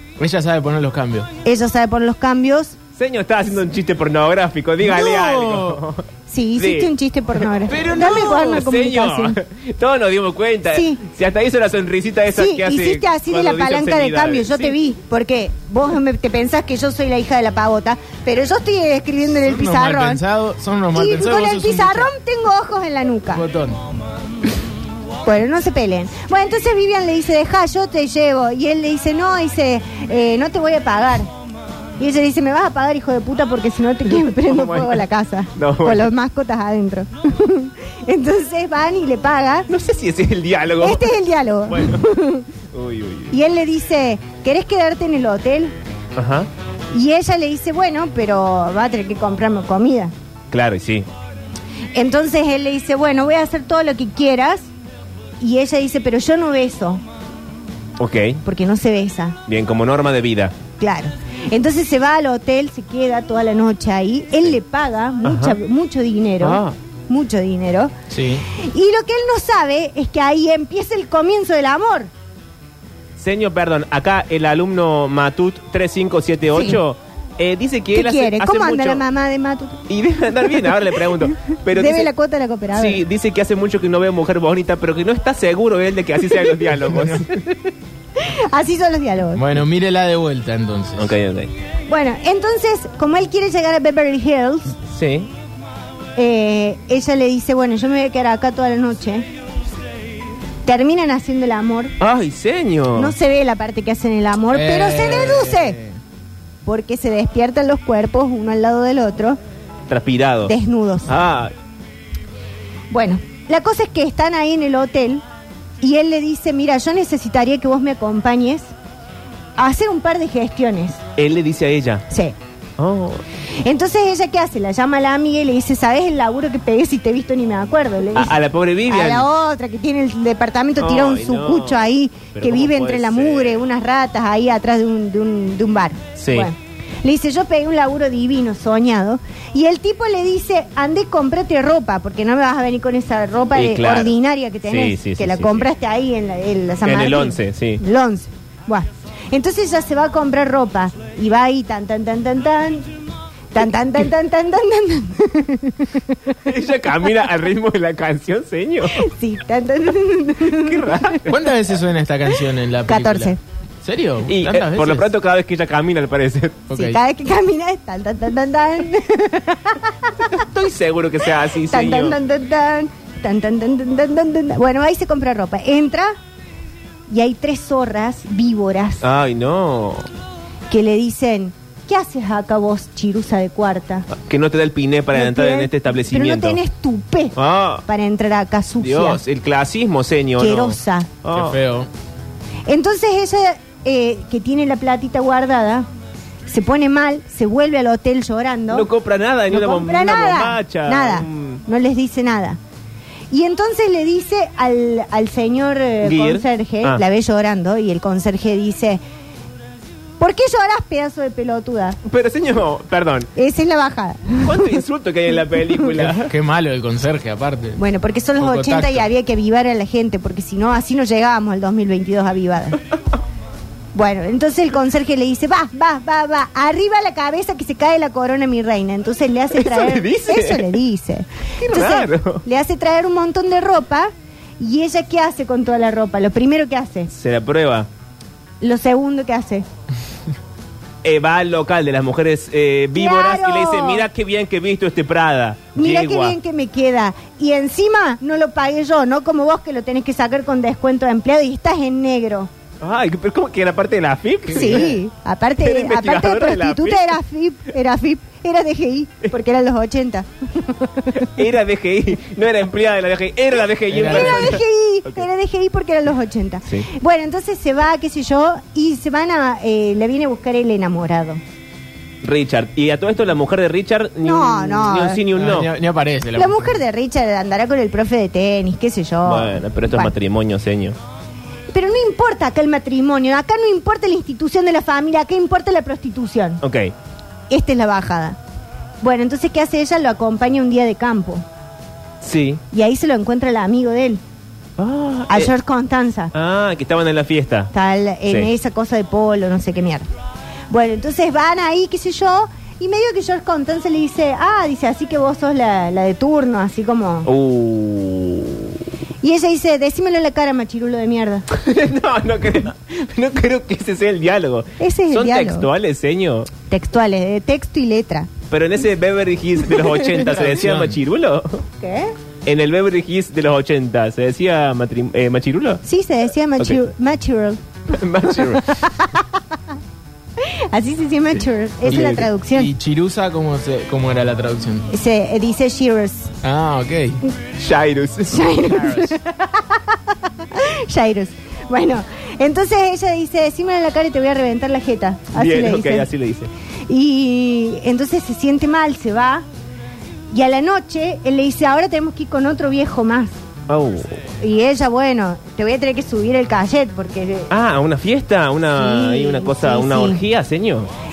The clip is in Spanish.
Ella sabe poner los cambios. ella sabe por los cambios. Señor, está haciendo un chiste pornográfico. Dígale No. algo. Sí, Sí. hiciste un chiste pornográfico. Pero Dame el cuaderno no, de señor. comunicación. Todos nos dimos cuenta. Sí. Si hasta hizo la sonrisita esa Sí, que hace. hiciste así de cuando la dice palanca de obscenidades. cambio, yo te Sí. vi, porque vos me- te pensás que yo soy la hija de la pavota, pero yo estoy escribiendo en el Son unos mal pizarrón. pensados, son unos mal Y pensados. con vos el sos un pizarrón tengo ojos en la nuca. Botón. Bueno, no se peleen. Bueno, entonces Vivian le dice, deja, yo te llevo. Y él le dice, no, dice, "eh, no te voy a pagar. Y ella le dice, me vas a pagar, hijo de puta, porque si no te que- prendo Bueno. fuego a la casa. No, con bueno. los mascotas adentro. entonces van y le pagan. No sé si ese es el diálogo. Este es el diálogo. Bueno. Uy, uy, uy. Y él le dice, ¿querés quedarte en el hotel? Ajá. Y ella le dice, bueno, pero va a tener que comprarme comida. Claro, y sí. Entonces él le dice, bueno, voy a hacer todo lo que quieras. Y ella dice, pero yo no beso, Ok. porque no se besa. Bien, como norma de vida. Claro. Entonces se va al hotel, se queda toda la noche ahí. Él le paga mucha- Ajá. mucho dinero. Ah. Mucho dinero. Sí. Y lo que él no sabe es que ahí empieza el comienzo del amor. Señor, perdón, acá el alumno Matut 3578 eh, dice que ¿Qué él hace, quiere? hace ¿Cómo mucho... anda la mamá de Matu? Y debe andar bien, ahora le pregunto. Pero Debe dice- la cuota a la cooperadora. Sí, dice que hace mucho que no ve mujer bonita, pero que no está seguro él de que así sean los diálogos. Así son los diálogos. Bueno, mírela de vuelta entonces. ok, ok. Bueno, entonces, como él quiere llegar a Beverly Hills, Sí. eh, ella le dice, bueno, yo me voy a quedar acá toda la noche. Terminan haciendo el amor. Ay, señor. No se ve la parte que hacen el amor, pero se Eh. deduce. Porque se despiertan los cuerpos uno al lado del otro, Transpirado. desnudos. Ah, Bueno, la cosa es que están ahí en el hotel y él le dice, mira, yo necesitaría que vos me acompañes a hacer un par de gestiones. él le dice a ella. Sí. Oh, Entonces ella qué hace? La llama a la amiga y le dice, ¿sabes el laburo que pegué si te he visto ni me acuerdo? Le a, dice. a la pobre Vivian. A la otra que tiene el departamento Ay, tirado un no. sucucho ahí, Pero que ¿cómo vive puede entre la ser? mugre, unas ratas ahí atrás de un, de un, de un bar. Sí. Le dice, yo pegué un laburo divino, soñado. Y el tipo le dice, andé, cómprate ropa, porque no me vas a venir con esa ropa Sí, de- claro. ordinaria que tenés, Sí, sí, que sí, la sí, compraste ahí en, la, en la San En el Martín". 11, sí. El 11. Buah. Entonces ya se va a comprar ropa y va ahí tan, tan, tan, tan, tan. Tan, tan, tan, tan, tan, tan, tan. ella camina al ritmo de la canción, señor. Sí, tan, tan, tan, tan, tan. Qué raro. Eh, ¿Cuántas veces suena esta canción en la película? 14. ¿Serio? Y eh, ¿Tantas por lo veces? pronto cada vez que ella camina, al parecer. Ok. Sí, cada vez que camina es tan, tan, tan, tan, tan, Estoy seguro que sea así, tan, señor. tan, tan, tan, tan, tan, tan, tan, tan, tan, tan, tan, tan. Bueno, ahí se compra ropa. Entra y hay tres zorras víboras Ay, no. que le dicen, ¿qué haces acá vos, chirusa de cuarta? Que no te da el piné para No entrar en tenés- este establecimiento. Pero no tenés tupé Ah, para entrar acá sucia, Dios, el clasismo, señor. no. querosa. Ah. Qué feo. Entonces ella, eh, que tiene la platita guardada, se pone mal, se vuelve al hotel llorando. No, compra nada, ni no una, bom- compra una nada. bombacha. Nada. un- No les dice nada. Y entonces le dice al, al señor eh, Gear. conserje, Ah. la ve llorando, y el conserje dice: ¿Por qué lloras, pedazo de pelotuda? Pero señor, perdón, Esa es la bajada. ¿cuánto insulto que hay en la película? Qué malo el conserje, aparte. Bueno, porque son los Poco 80 y tacto. había que avivar a la gente, porque si no, así no llegábamos al 2022 avivada. Bueno, entonces el conserje le dice, va, va, va, va, arriba la cabeza que se cae la corona, mi reina. Entonces le hace ¿Eso traer... le dice? Eso le dice. Qué Entonces, raro. Le hace traer un montón de ropa y ella qué hace con toda la ropa. Lo primero que hace, Se la prueba. Lo segundo que hace. Eh, va al local de las mujeres eh, víboras ¡Claro! y le dice, mira qué bien que he visto este Prada. Mira qué yegua". bien que me queda. Y encima no lo pagué yo, no como vos que lo tenés que sacar con descuento de empleado y estás en negro. Ay, pero ¿cómo que era parte de la FIP? Sí, Era aparte, aparte de investigadora de la prostituta era FIP, era FIP, era DGI, porque eran los 80. Era DGI, no era empleada de la DGI, era la DGI. en Era Era persona. DGI, Ok. era DGI porque eran los 80. Sí. Bueno, entonces se va, qué sé yo, y se van a, eh, le viene a buscar el enamorado. Richard. Y a todo esto la mujer de Richard, ni No, un, no. ni un sí ni un no. Ah, Ni, ni aparece. La mujer de Richard andará con el profe de tenis, qué sé yo. Bueno, pero esto es Bueno. matrimonio, señor. Pero no importa acá el matrimonio, acá no importa la institución de la familia, acá importa la prostitución. Ok. Esta es la bajada. Bueno, entonces, ¿qué hace ella? Lo acompaña un día de campo. Sí. Y ahí se lo encuentra el amigo de él, Ah, a eh, George Constanza. ah, que estaban en la fiesta. Tal, en Sí. esa cosa de polo, no sé qué mierda. Bueno, entonces van ahí, qué sé yo, y medio que George Constanza le dice, ah, dice, así que vos sos la, la de turno, así como... Oh. Uh. Y ella dice, decímelo en la cara, machirulo de mierda. no, no creo, no creo que ese sea el diálogo. Ese es el Son diálogo. textuales, señor. Textuales, de texto y letra. Pero en ese Beverly Hills de los 80 se decía Traducción. machirulo. ¿Qué? En el Beverly Hills de los 80 se decía matrim- eh, machirulo. Sí, se decía machi- Ok. machirulo. Machirulo. Así se decía machirulo. Esa es Ok, la ok. traducción. ¿Y Chirusa cómo, se, cómo era la traducción? Se eh, dice shearers. Ah, ok. Shirus. Jairus. Bueno, entonces ella dice, decímelo en la cara y te voy a reventar la jeta. Así Bien, le ok, dice. así le dice. Y entonces se siente mal, se va. Y a la noche él le dice, ahora tenemos que ir con otro viejo más. Au. Y ella, bueno, te voy a tener que subir el cachet porque Ah, una fiesta, una, Sí, hay una cosa, sí, una sí. orgía, señor.